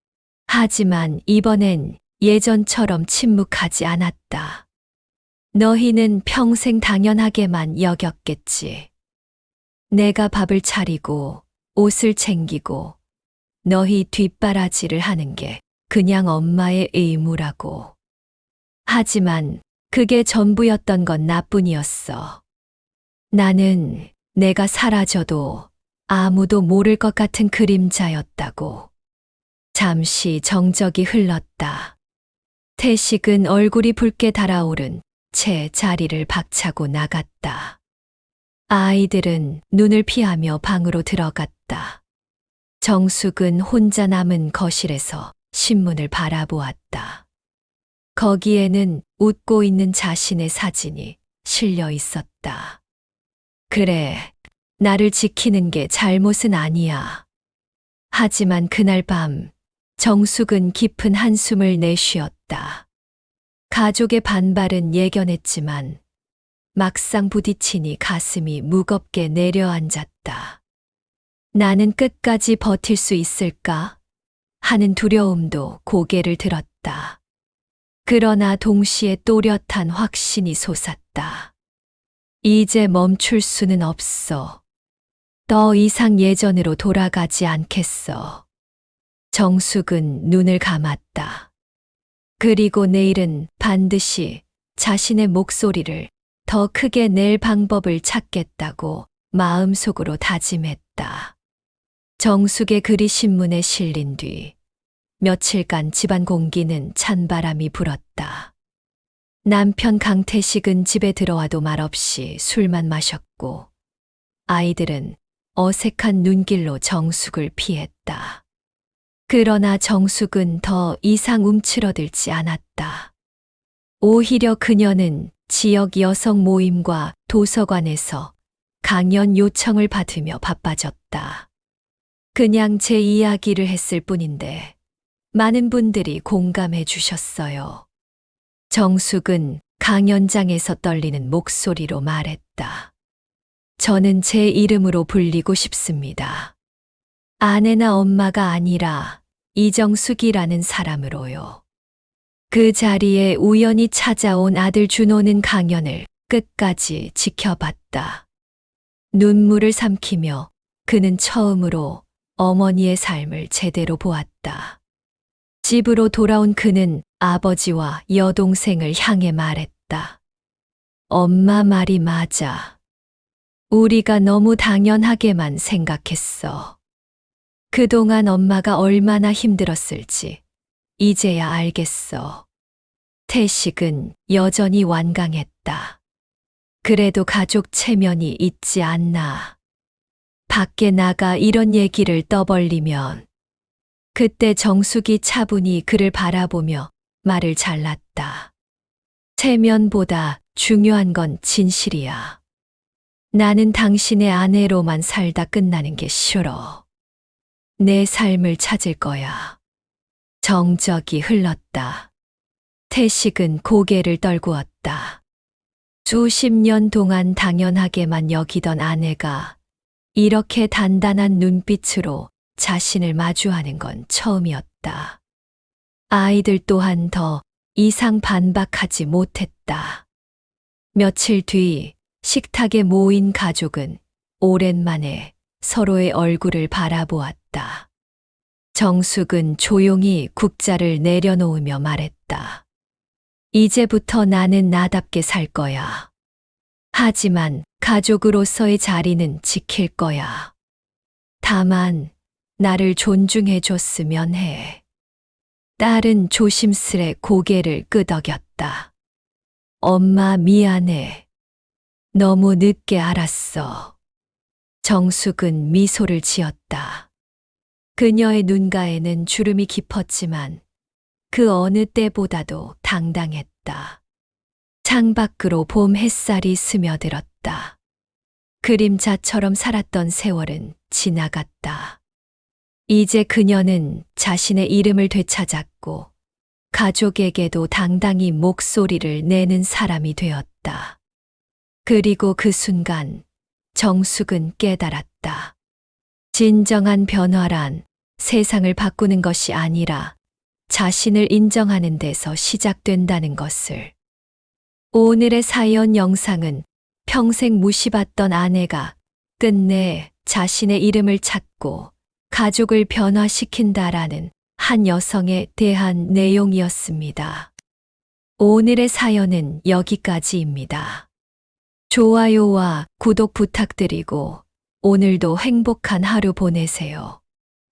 하지만 이번엔 예전처럼 침묵하지 않았다. 너희는 평생 당연하게만 여겼겠지. 내가 밥을 차리고 옷을 챙기고 너희 뒷바라지를 하는 게 그냥 엄마의 의무라고. 하지만 그게 전부였던 건 나뿐이었어. 나는 내가 사라져도 아무도 모를 것 같은 그림자였다고. 잠시 정적이 흘렀다. 태식은 얼굴이 붉게 달아오른 채 자리를 박차고 나갔다. 아이들은 눈을 피하며 방으로 들어갔다. 정숙은 혼자 남은 거실에서 신문을 바라보았다. 거기에는 웃고 있는 자신의 사진이 실려 있었다. 그래, 나를 지키는 게 잘못은 아니야. 하지만 그날 밤 정숙은 깊은 한숨을 내쉬었다. 가족의 반발은 예견했지만 막상 부딪히니 가슴이 무겁게 내려앉았다. 나는 끝까지 버틸 수 있을까? 하는 두려움도 고개를 들었다. 그러나 동시에 또렷한 확신이 솟았다. 이제 멈출 수는 없어. 더 이상 예전으로 돌아가지 않겠어. 정숙은 눈을 감았다. 그리고 내일은 반드시 자신의 목소리를 더 크게 낼 방법을 찾겠다고 마음속으로 다짐했다. 정숙의 글이 신문에 실린 뒤 며칠간 집안 공기는 찬바람이 불었다. 남편 강태식은 집에 들어와도 말없이 술만 마셨고 아이들은 어색한 눈길로 정숙을 피했다. 그러나 정숙은 더 이상 움츠러들지 않았다. 오히려 그녀는 지역 여성 모임과 도서관에서 강연 요청을 받으며 바빠졌다. 그냥 제 이야기를 했을 뿐인데 많은 분들이 공감해 주셨어요. 정숙은 강연장에서 떨리는 목소리로 말했다. 저는 제 이름으로 불리고 싶습니다. 아내나 엄마가 아니라 이정숙이라는 사람으로요. 그 자리에 우연히 찾아온 아들 준호는 강연을 끝까지 지켜봤다. 눈물을 삼키며 그는 처음으로 어머니의 삶을 제대로 보았다. 집으로 돌아온 그는 아버지와 여동생을 향해 말했다. 엄마 말이 맞아. 우리가 너무 당연하게만 생각했어. 그동안 엄마가 얼마나 힘들었을지 이제야 알겠어. 태식은 여전히 완강했다. 그래도 가족 체면이 있지 않나. 밖에 나가 이런 얘기를 떠벌리면 그때 정숙이 차분히 그를 바라보며 말을 잘랐다. 체면보다 중요한 건 진실이야. 나는 당신의 아내로만 살다 끝나는 게 싫어. 내 삶을 찾을 거야. 정적이 흘렀다. 태식은 고개를 떨구었다. 수십 년 동안 당연하게만 여기던 아내가 이렇게 단단한 눈빛으로 자신을 마주하는 건 처음이었다. 아이들 또한 더 이상 반박하지 못했다. 며칠 뒤 식탁에 모인 가족은 오랜만에 서로의 얼굴을 바라보았 다. 정숙은 조용히 국자를 내려놓으며 말했다. 이제부터 나는 나답게 살 거야. 하지만 가족으로서의 자리는 지킬 거야. 다만 나를 존중해 줬으면 해. 딸은 조심스레 고개를 끄덕였다. 엄마 미안해. 너무 늦게 알았어. 정숙은 미소를 지었다. 그녀의 눈가에는 주름이 깊었지만 그 어느 때보다도 당당했다. 창밖으로 봄 햇살이 스며들었다. 그림자처럼 살았던 세월은 지나갔다. 이제 그녀는 자신의 이름을 되찾았고 가족에게도 당당히 목소리를 내는 사람이 되었다. 그리고 그 순간 정숙은 깨달았다. 진정한 변화란 세상을 바꾸는 것이 아니라 자신을 인정하는 데서 시작된다는 것을. 오늘의 사연 영상은 평생 무시받던 아내가 끝내 자신의 이름을 찾고 가족을 변화시킨다라는 한 여성에 대한 내용이었습니다. 오늘의 사연은 여기까지입니다. 좋아요와 구독 부탁드리고 오늘도 행복한 하루 보내세요.